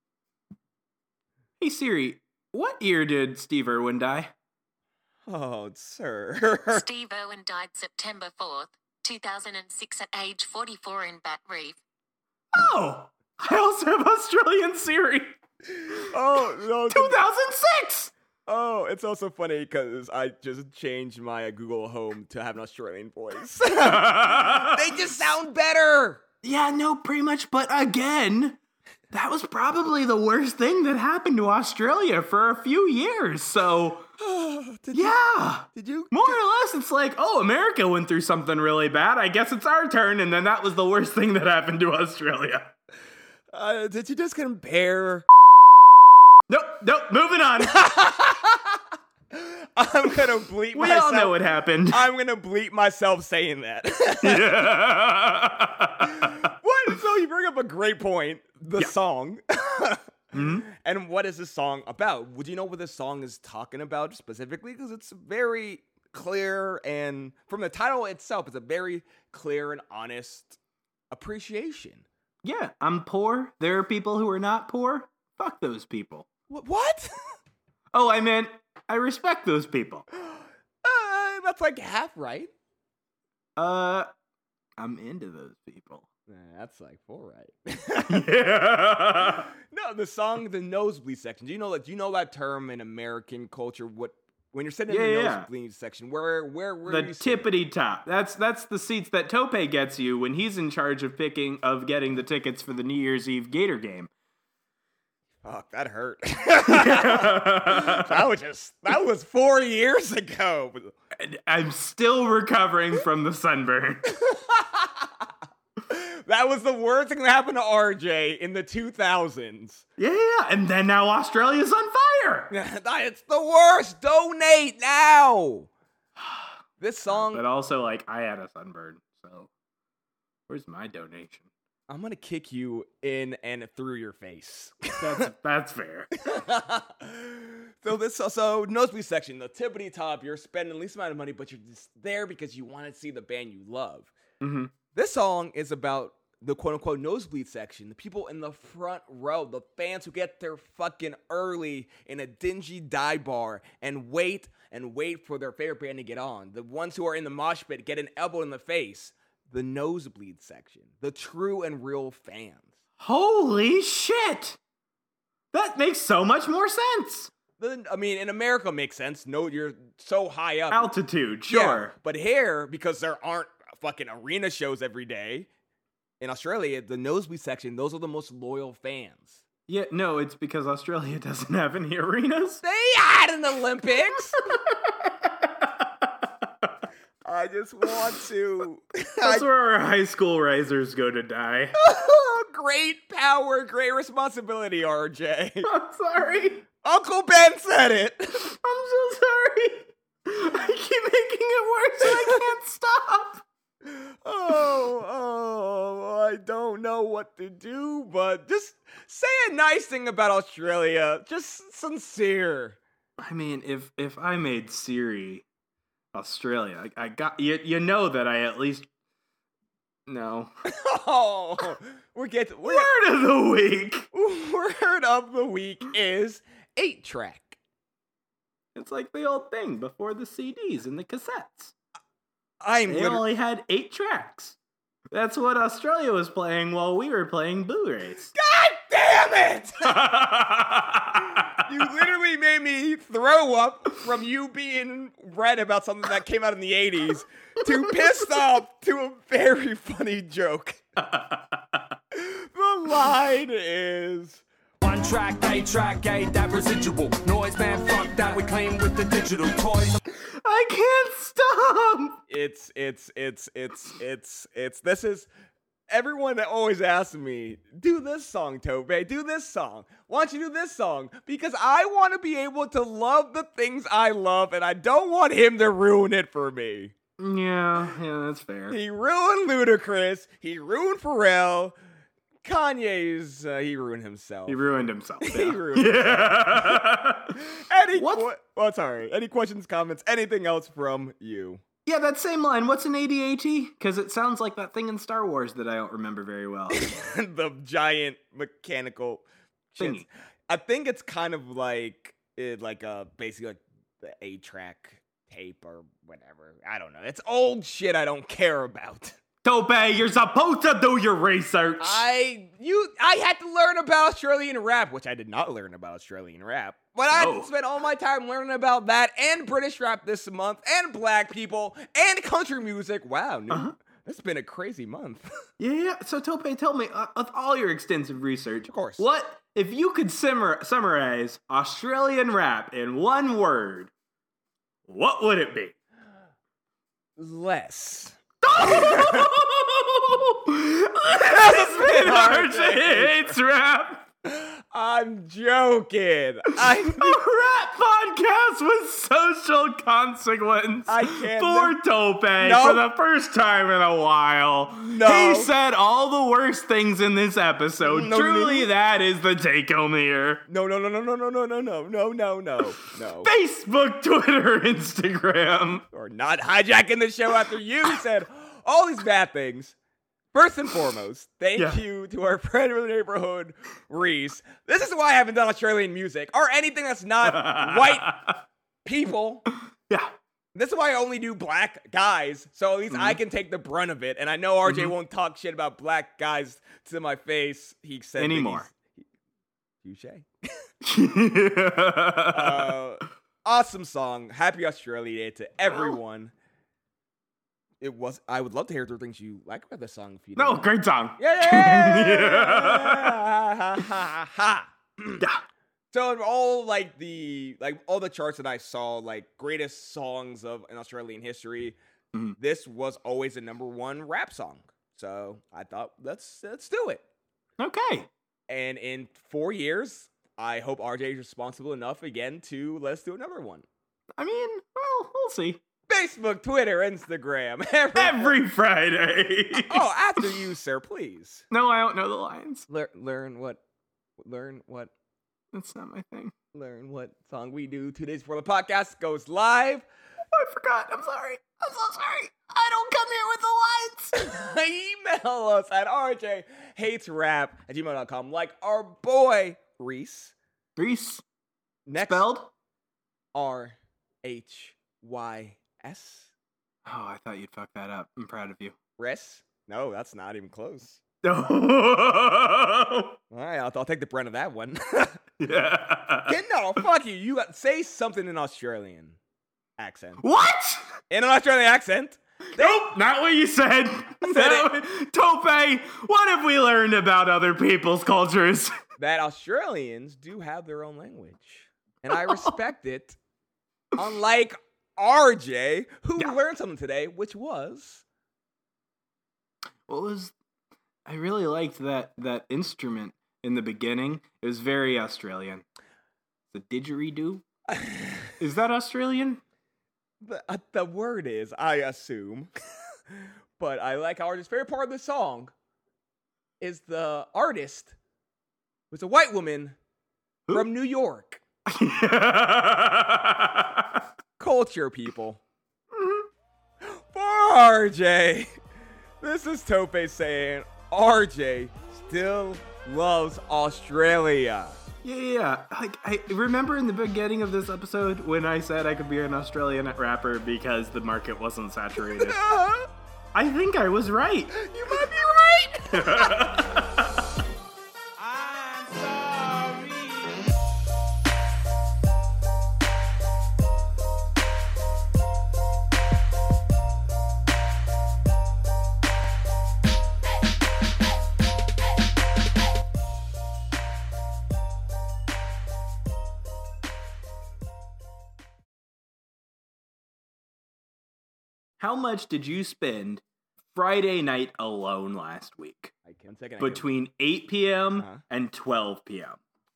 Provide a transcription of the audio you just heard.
Hey Siri, what year did Steve Irwin die? Oh, sir. Steve Irwin died September 4th, 2006 at age 44 in Bat Reef. Oh, I also have Australian Siri. oh no. it's- 2006. Oh, it's also funny because I just changed my uh, Google Home to have an Australian voice. they just sound better. Yeah, no, pretty much. But again, that was probably the worst thing that happened to Australia for a few years. So Did you- yeah, did you? more or less, it's like, oh, America went through something really bad. I guess it's our turn. And then that was the worst thing that happened to Australia. Uh, did you just compare? Nope, nope. Moving on. I'm gonna bleep we myself. all know what happened. I'm gonna bleep myself saying that. what? So you bring up a great point. The song. Mm-hmm. And what is this song about? Would you know what this song is talking about specifically? Because it's very clear and from the title itself, it's a very clear and honest appreciation. Yeah, I'm poor. There are people who are not poor. Fuck those people. Wh- What? Oh, I meant I respect those people. uh, that's like half right. Uh, I'm into those people. Nah, That's like full right. Yeah. No, the song, the nosebleed section. Do you know that? Do you know that term in American culture? What when you're sitting in Yeah, the yeah. nosebleed section, where where where The are you sitting? tippity top. That's that's the seats that Tope gets you when he's in charge of picking of getting the tickets for the New Year's Eve Gator game. Fuck, that hurt. that was just that was four years ago. And I'm still recovering from the sunburn. That was the worst thing that happened to RJ in the 2000s. yeah, and then now Australia's on fire. That- it's the worst. Donate now. This But song, also, like, I had a sunburn, so where's my donation? I'm gonna kick you in and through your face. That's that's fair. so this so, so nosebleed section, the tippity top, you're spending the least amount of money, but you're just there because you want to see the band you love. Mhm. This song is about the quote unquote nosebleed section, the people in the front row, the fans who get there fucking early in a dingy dive bar and wait and wait for their favorite band to get on. The ones who are in the mosh pit get an elbow in the face. The nosebleed section, the true and real fans. Holy shit! That makes so much more sense. Then I mean, in America it makes sense. No, you're so high Um, up. Altitude, Yeah, sure. but here, because there aren't fucking arena shows every day in Australia, the nosebleed section, those are the most loyal fans. Yeah, no, it's because Australia doesn't have any arenas. They had an Olympics. I just want to. That's where our high school risers go to die. great power, great responsibility, RJ. I'm sorry. Uncle Ben said it. I'm so I keep making it worse and I can't stop. oh, oh, I don't know what to do, but just say a nice thing about Australia. Just sincere. I mean, if if I made Siri Australia, I, I got you. You know that I at least no Oh, we're getting we're, word of the week. word of the week is eight track. It's like the old thing before the CDs and the cassettes. I'm They literally only had eight tracks. That's what Australia was playing while we were playing Blu-rays. God damn it! You literally made me throw up from you being read about something that came out in the 80s to pissed off to a very funny joke. the line is One track, eight track, eight, that residual noise, man. Fuck that, we clean with the digital toys. I can't stop. it's it's it's it's it's it's this is everyone that always asks me, do this song, Tope, do this song. Why don't you do this song? Because I want to be able to love the things I love and I don't want him to ruin it for me. Yeah, yeah, that's fair. He ruined Ludacris. He ruined Pharrell. Kanye's uh, he ruined himself. He ruined himself. He yeah. ruined Any What? que- well, sorry. Any questions, comments, anything else from you? Yeah, that same line. What's an ADAT? Because it sounds like that thing in Star Wars that I don't remember very well. the giant mechanical shits. Thingy. I think it's kind of like it, like a basically like the A track tape or whatever. I don't know. It's old shit. I don't care about. Tope, you're supposed to do your research. I you I had to learn about Australian rap, which I did not learn about Australian rap. But I No. spent all my time learning about that and British rap this month and black people and country music. Wow, new, it's been a crazy month. Yeah, yeah. So Tope, tell me, uh, with all your extensive research, of course. what if you could simmer, summarize Australian rap in one word? What would it be? Less. That's been hard, It's rap. I'm joking. I A rap podcast with social consequence. I can't- For Tope, No. for the first time in a while, No. he said all the worst things in this episode. No, no, no. Truly, that is the take home here. no no no no no no no no no no no no no. Facebook, Twitter, Instagram. Or not hijacking the show after you said all these bad things. First and foremost, thank Yeah. you to our friend of the neighborhood, Reese. This is why I haven't done Australian music or anything that's not white people. Yeah. This is why I only do black guys, so at least Mm-hmm. I can take the brunt of it. And I know RJ won't talk shit about black guys to my face. He said that he's- Anymore. Touche. uh, awesome song. Happy Australia Day to everyone. It was. I would love to hear the things you like about this song. If you no, do. great song. Yeah, yeah, yeah, yeah, Yeah. yeah, ha, ha, ha, ha. Yeah. So in all like the like all the charts that I saw, like greatest songs of in Australian history, Mhm. this was always the number one rap song. So I thought let's let's do it. Okay. And in four years, I hope RJ is responsible enough again to let's do another one. I mean, well, we'll see. Facebook, Twitter, Instagram, every- Every Friday. oh, after you, sir, please No, I don't know the lines. learn learn what learn what That's not my thing. learn what song we do two days before the podcast goes live. Oh, I forgot. I'm sorry. I'm so sorry. I don't come here with the lines. Email us at rj hates rap at gmail.com like our boy Reese. Reese Next spelled? Oh, R H Y S. Oh, I thought you'd fuck that up. I'm proud of you. Res? No, that's not even close. No. All right, I'll, I'll take the brunt of that one. yeah. Get- no, fuck you. You got say something in Australian accent. What? In an Australian accent? Nope, not what you said. That wa- Tope, what have we learned about other people's cultures? that Australians do have their own language. And I respect it. Unlike RJ, who Yeah. learned something today, which was What was? I really liked that that instrument in the beginning. It was very Australian. The didgeridoo. Is that Australian? The, uh, the word is, I assume. but I like how our favorite part of the song is the artist was a white woman from New York. Culture people. For RJ, this is Tope saying RJ still loves Australia. Yeah, yeah. yeah. Like I remember in the beginning of this episode when I said I could be an Australian rapper because the market wasn't saturated. I think I was right. You might be right. How much did you spend Friday night alone last week? I can take it. Between 8 p.m. Uh-huh. and 12 p.m.